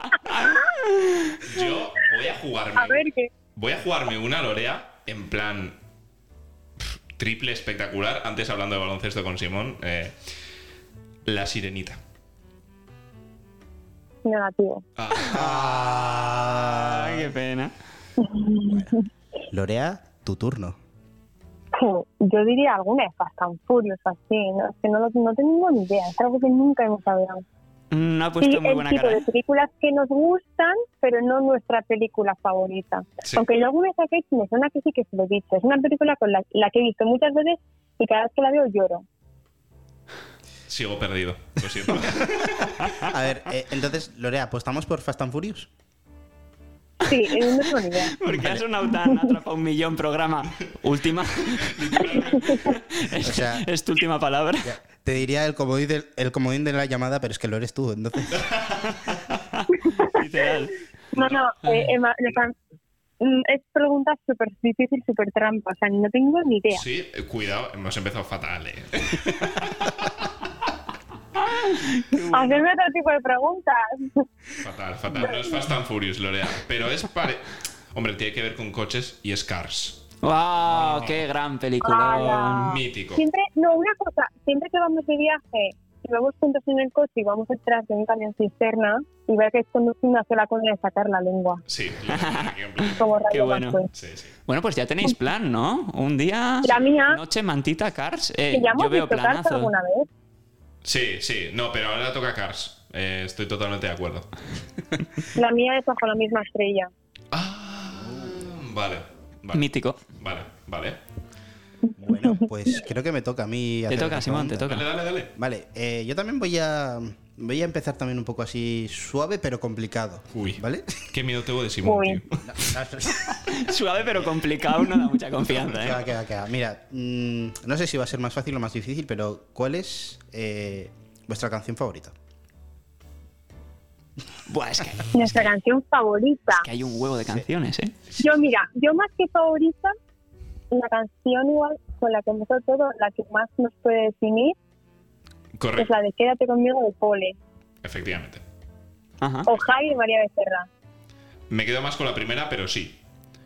Yo voy a jugarme. A ver qué. Voy a jugarme una Lorea en plan triple espectacular. Antes hablando de baloncesto con Simón, eh, la sirenita. Negativo. Ah, qué pena. Lorea, tu turno. Yo diría alguna de Fast and Furious así, ¿no? Es que no, lo- no tengo ni idea, es algo que nunca hemos hablado. Mm, ha Sí, puesto muy el buena tipo cara. de ¿eh? películas que nos gustan, pero no nuestra película favorita. Sí. Aunque yo alguna vez a Kate me suena que sí que se lo he dicho. Es una película con la, la que he visto muchas veces y cada vez que la veo lloro. sigo perdido. Lo siento. A ver, eh, entonces, Lorea, ¿apostamos por Fast and Furious? Sí, tengo ni idea. Porque tan atrapa un millón programa. Última. es, O sea- es tu última palabra. Ya, Te diría el comodín, del- el comodín de la llamada, pero es que lo eres tú, entonces. Literal. No, no, eh, Emma, mm, es pregunta súper difícil, súper trampa. O sea, no tengo ni idea. Sí, eh, cuidado, hemos empezado fatal, eh. Hacerme otro tipo de preguntas. Fatal, fatal. No es Fast and Furious, Lorea. Pero es pare... Hombre, tiene que ver con coches y es Cars. ¡Wow! ¡Qué gran película! Mítico. Siempre, no, una cosa, siempre que vamos de viaje y vamos juntos en el coche y vamos detrás de un camión cisterna y ver que es conducir una sola con de sacar la lengua. Sí. Como Qué bueno. Sí, sí. Bueno, pues ya tenéis plan, ¿no? Un día. La mía. Noche, mantita, Cars. Eh, Que ya yo veo visto Cars planazo. alguna vez. Sí, sí. No, pero ahora toca Cars. Eh, estoy totalmente de acuerdo. La mía es bajo la misma estrella. Ah, vale. Vale, Mítico. vale. vale. Bueno, pues creo que me toca a mí. Te hacer toca, Simón, te toca. Dale, dale, dale. Vale, eh, yo también voy a. Voy a empezar también un poco así suave pero complicado. Uy. ¿Vale? Qué miedo tengo de Simón, Uy. tío. Suave pero complicado no da mucha confianza, ¿eh? que va, que va. Mira, mm, no sé si va a ser más fácil o más difícil, pero ¿cuál es eh, vuestra canción favorita? Buah, es que, Nuestra canción favorita. que hay un huevo de canciones, ¿eh? Yo, mira, yo más que favorita, la canción igual con la que empezó todo, la que más nos puede definir, es la de Quédate conmigo de Pole. efectivamente. Ajá. O Javi y María Becerra. Me quedo más con la primera, pero sí.